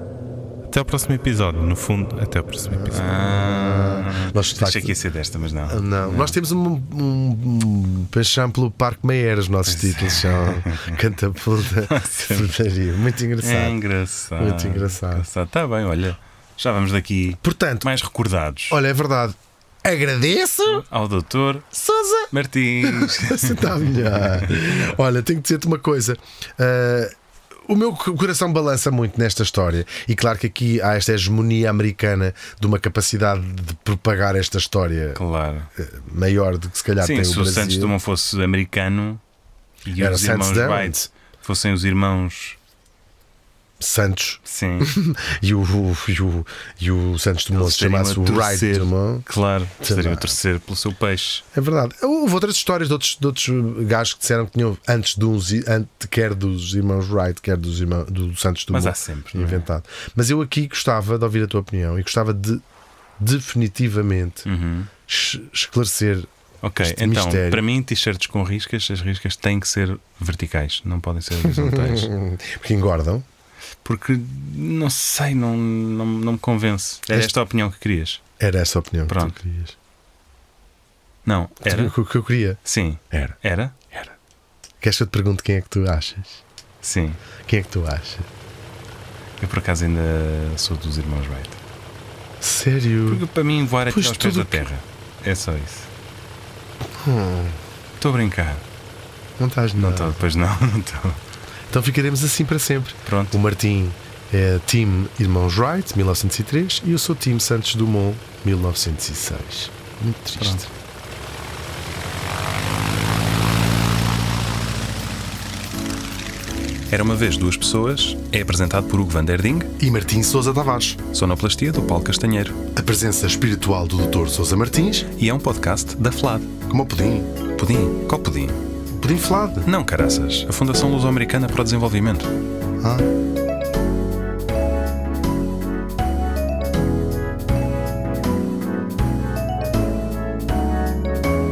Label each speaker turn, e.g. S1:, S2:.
S1: Até ao próximo episódio, no fundo, até ao próximo episódio.
S2: Nós, de
S3: Achei
S2: facto,
S3: que ia ser desta, mas não.
S2: Não, nós temos um, um, um paixão pelo Parque Meyer, os nossos títulos são canta puta, putaria. Muito
S3: É
S2: engraçado.
S3: engraçado.
S2: Muito engraçado.
S3: Está bem, olha. Já vamos daqui
S2: Portanto,
S3: mais recordados
S2: olha, é verdade. Agradeço,
S3: ao doutor
S2: Sousa.
S3: Martins.
S2: Você está melhor. Olha, tenho que dizer-te uma coisa. Ah, o meu co- coração balança muito nesta história, e claro que aqui há esta hegemonia americana de uma capacidade de propagar esta história
S3: Claro.
S2: eh, maior do que se calhar
S3: Sim,
S2: tem o
S3: se o
S2: Brasil.
S3: Santos Dumont fosse americano e
S2: Era
S3: os
S2: Santos
S3: irmãos
S2: Dumont.
S3: White fossem os irmãos.
S2: Santos
S3: Sim,
S2: e o, o- e o, e o Santos Dumont
S3: Eles seriam
S2: chamasse o
S3: a
S2: Wright
S3: torcer.
S2: Dumont.
S3: claro. Estariam a
S2: bem.
S3: torcer pelo seu peixe.
S2: É verdade. Houve outras histórias de outros, de outros gajos que disseram que tinham antes de uns, ante- quer dos irmãos Wright, quer dos irmãos, do Santos Dumont.
S3: Mas há sempre, não é?
S2: Inventado. Mas eu aqui gostava de ouvir a tua opinião e gostava de definitivamente
S3: Uhum.
S2: es- esclarecer.
S3: Ok,
S2: Este
S3: então,
S2: é mistério.
S3: para mim, t-shirts com riscas, as riscas têm que ser verticais, não podem ser horizontais.
S2: Porque engordam.
S3: Porque não sei, não, não, não me convence. Era
S2: Este-
S3: esta a opinião que querias?
S2: Era essa a opinião
S3: Pronto.
S2: que tu querias.
S3: Não, era?
S2: O que- O que eu queria.
S3: Sim.
S2: Era.
S3: É. Era?
S2: Queres que eu te pergunte quem é que tu achas?
S3: Sim.
S2: Quem é que tu achas?
S3: Eu por acaso ainda sou dos irmãos Wright.
S2: Sério?
S3: Porque para mim voar aqui
S2: Pois
S3: aos pés
S2: tudo
S3: da terra. É só isso. Hum. Estou a brincar.
S2: Não estás
S3: Não
S2: não.
S3: estou, depois não, não estou.
S2: Então ficaremos assim para sempre. O
S3: Pronto.
S2: Martim é Team Irmãos Wright, 1903, e eu sou Team Santos Dumont, 1906. Muito triste.
S3: Pronto. Era uma vez duas pessoas, é apresentado por Hugo van der Ding,
S2: E Martim Sousa Tavares,
S3: sonoplastia do Paulo Castanheiro,
S2: a presença espiritual do Dr. Sousa Martins,
S3: e é um podcast da FLAD.
S2: como o pudim,
S3: Pudim? Qual pudim?
S2: pudim flado.
S3: Não, caraças. A Fundação Luso-Americana para o Desenvolvimento.
S2: Ah.